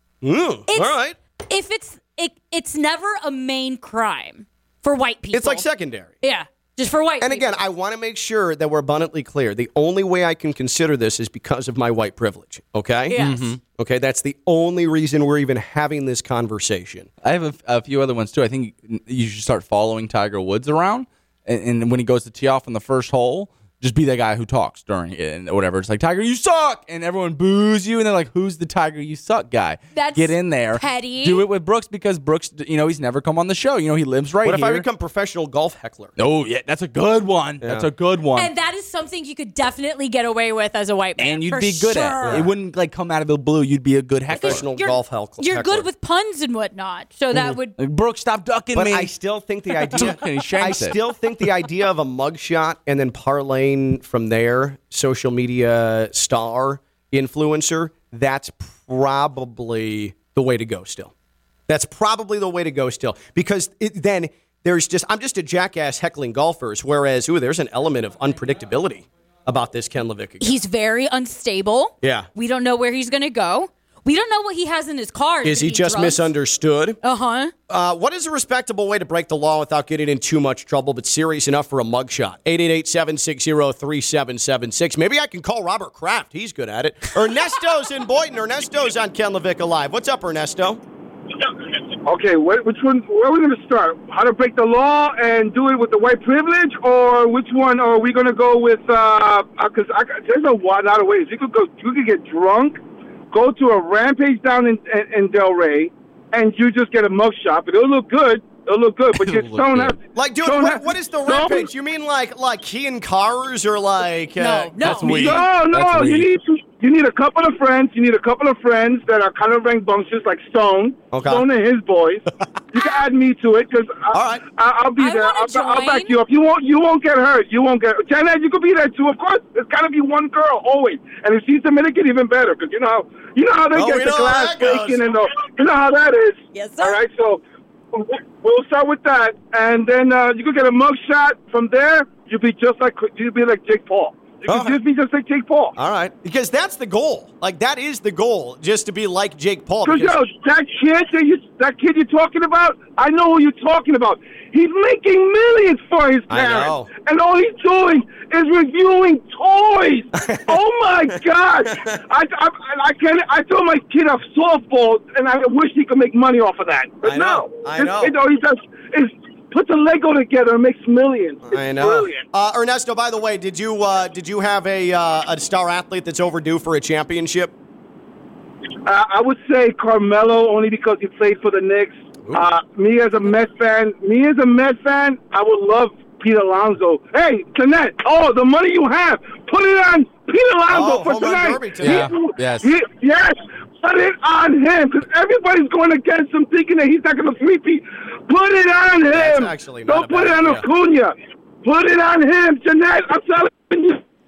mm, all right." if it's it, it's never a main crime for white people. It's like secondary. Yeah, just for white. And people. again, I want to make sure that we're abundantly clear. The only way I can consider this is because of my white privilege. Okay. Yes. Mm-hmm. Mhm. Okay. That's the only reason we're even having this conversation. I have a, a few other ones too. I think you should start following Tiger Woods around, and, and when he goes to tee off on the first hole, just be that guy who talks during it and whatever. It's like Tiger, you suck, and everyone boos you, and they're like, "Who's the Tiger you suck guy?" That's Get in there, petty. Do it with Brooks because Brooks, you know, he's never come on the show. You know, he lives right here. What if here. I become professional golf heckler? oh yeah, that's a good one. That's a good one. and that is something you could definitely get away with as a white man. And you'd for be good sure. at it. It wouldn't like come out of the blue. You'd be a good heckler. Professional You're- golf heckler. You're good with puns and whatnot, so that would. Like, Brooks, stop ducking But me. I still think the idea. And he I shanks it. still think the idea of a mugshot and then parlaying from there, social media star, influencer, that's probably the way to go still. That's probably the way to go still because it, then there's just I'm just a jackass heckling golfers, whereas ooh, there's an element of unpredictability about this Ken LaVicka. He's very unstable. Yeah. We don't know where he's going to go. We don't know what he has in his car. Is he just misunderstood? Uh-huh. Uh, what is a respectable way to break the law without getting in too much trouble, but serious enough for a mugshot? 888-760-3776. Maybe I can call Robert Kraft. He's good at it. Ernesto's in Boynton. Ernesto's on Ken LaVicka Live. What's up, Ernesto? Okay, which one? Where are we going to start? How to break the law and do it with the white privilege, or which one are we going to go with? Because uh, there's a lot of ways. You could go. You could get drunk, go to a rampage down in, in, in Delray, and you just get a mug shot. But it'll look good. It'll look good. But you don't have. Like, dude, what, have- what is the rampage? You mean like like Kean cars or like? Uh, no. No, no. You need to, you need a couple of friends. You need a couple of friends that are kind of rambunctious, like Stone. Okay. Stone and his boys. you can add me to it because I, I'll be there. I'll, I'll back you up. You won't. You won't get hurt. You won't get. Janet, you could be there too. Of course, there's got to be one girl always. And if she's Dominican, even better because you know how you know how they Oh, get the know how glass breaking and the, you know how that is. Yes, sir. All right, so we'll start with that, and then uh, you could get a mug shot from there. You'll be just like you'll be like Jake Paul. You just be just like Jake Paul. All right, because that's the goal. Like that is the goal, just to be like Jake Paul. Cause yo, that kid that you that kid you're talking about, I know who you're talking about. He's making millions for his I parents, know. and all he's doing is reviewing toys. oh my god! I, I I can I told my kid off softball, and I wish he could make money off of that. But I know, no, I know. kid, all he does is put the Lego together and makes millions. It's I know. brilliant. Uh, Ernesto, by the way, did you uh, did you have a uh, a star athlete that's overdue for a championship? Uh, I would say Carmelo only because he played for the Knicks. Uh, me as a Mets fan, me as a Mets fan, I would love Pete Alonso. Hey, Jeanette, oh, the money you have, put it on Pete Alonso Oh, for home run tonight. derby tonight. Yeah, yes. He- yes, put it on him because everybody's going against him, thinking that he's not going to sweep. Put it on him. That's actually not Don't a put bad it on idea. Acuna. Put it on him, Jeanette. I'm telling you.